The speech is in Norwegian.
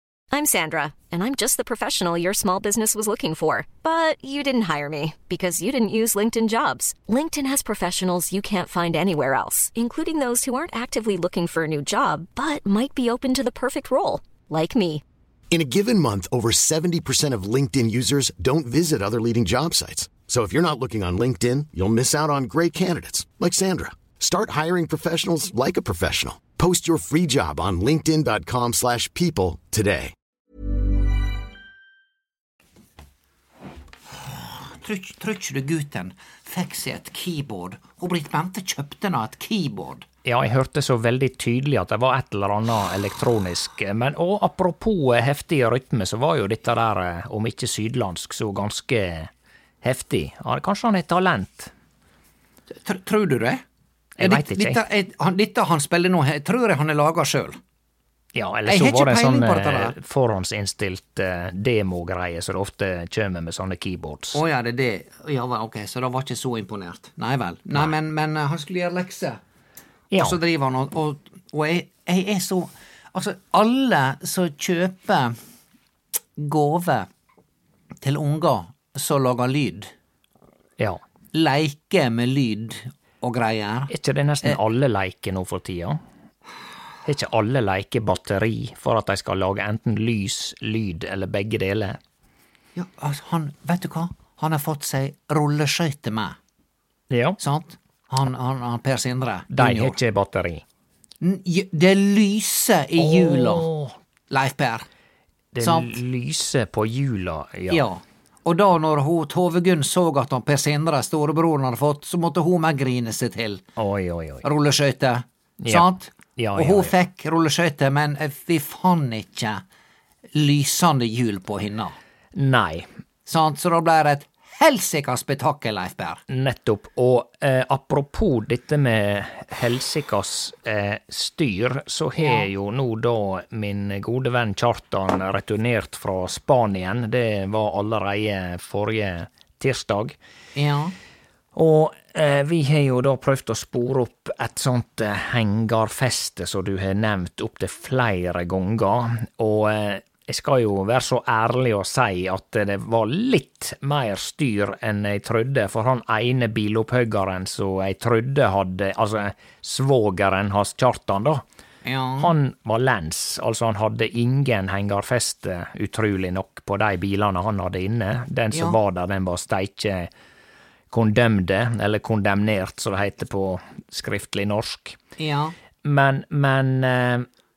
I'm Sandra, and I'm just the professional your small business was looking for. But you didn't hire me because you didn't use LinkedIn jobs. LinkedIn has professionals you can't find anywhere else, including those who aren't actively looking for a new job but might be open to the perfect role, like me. In a given month, over 70% of LinkedIn users don't visit other leading job sites. So if you're not looking on LinkedIn, you'll miss out on great candidates like Sandra. Start hiring professionals like a professional. Post your free job on linkedin.com/people slash people today. Tror ikke- tror ikke du gutten fikk seg et keyboard, og Britt Bente kjøpte henne et keyboard? Ja, jeg hørte så veldig tydelig at det var et eller annet elektronisk. eh, Men og apropos eh, heftig rytme, så var jo dette der, eh, om ikke sydlandsk, så ganske heftig. Ja, Kanskje han har talent? Tr tror du det? Jeg Ja, vet ditt- ikke, jeg. Dette, er- han, dette han spiller nå, he- tror jeg han har laga sjøl. Ja, eller Jeg så har var det ikke en sånn peiling på dette eh, der. forhåndsinnstilt eh, demogreie som det ofte kommer med sånne keyboards. Å ja, det er det. Ja vel, ok, så da var ikke så imponert. Nei vel. Nei, Men, men eh, han skulle gjøre lekser, Ja, og så driver han og Og, og jeg, jeg er så Altså, alle som kjøper gave til unger som lager lyd, ja. leker med lyd og greier Er ikke det Eh. nesten alle leker nå for tida? Er ikke alle leker batteri for at de skal lage enten lys, lyd eller begge deler? Ja, altså, han, vet du hva? Han har fått seg rulleskøyter med, Ja. sant? Han, han, han Per Sindre. De har junior. ikke batteri. N- j- Det lyser i jula, Åh, Leif Per. det Sant. lyser på hjula, ja. Ja. Og da når hun, Tove Gunn så at han Per Sindre, storebroren, hadde fått, så måtte hun meg grine seg til. Oi, oi, oi. Rulleskøyter. Ja. Sant? Ja, og ja, hun ja. fikk rulleskøyter, men eh, vi fant ikke lysende hjul på henne. Nei. Sant? Så da ble det et helsikas spetakkel, Leif Per. Nettopp. Og eh, apropos dette med helsikas eh, styr, så har jo nå da min gode venn Kjartan returnert fra Spanien. Det var allerede forrige tirsdag. Ja. Og eh, vi har jo da prøvd å spore opp et sånt eh, hengarfeste som du har nevnt opptil flere ganger. Og eh, jeg skal jo være så ærlig og si at det var litt mer styr enn jeg trodde, for han ene bilopphuggeren som jeg trodde hadde Altså svogeren hans, Kjartan, da. ja. Han var lens, altså han hadde ingen hengarfeste, utrolig nok, på de bilene han hadde inne. Den som Ja. var der, den var steike kondemnde, eller kondemnert, som det heter på skriftlig norsk. Ja. Men, men eh,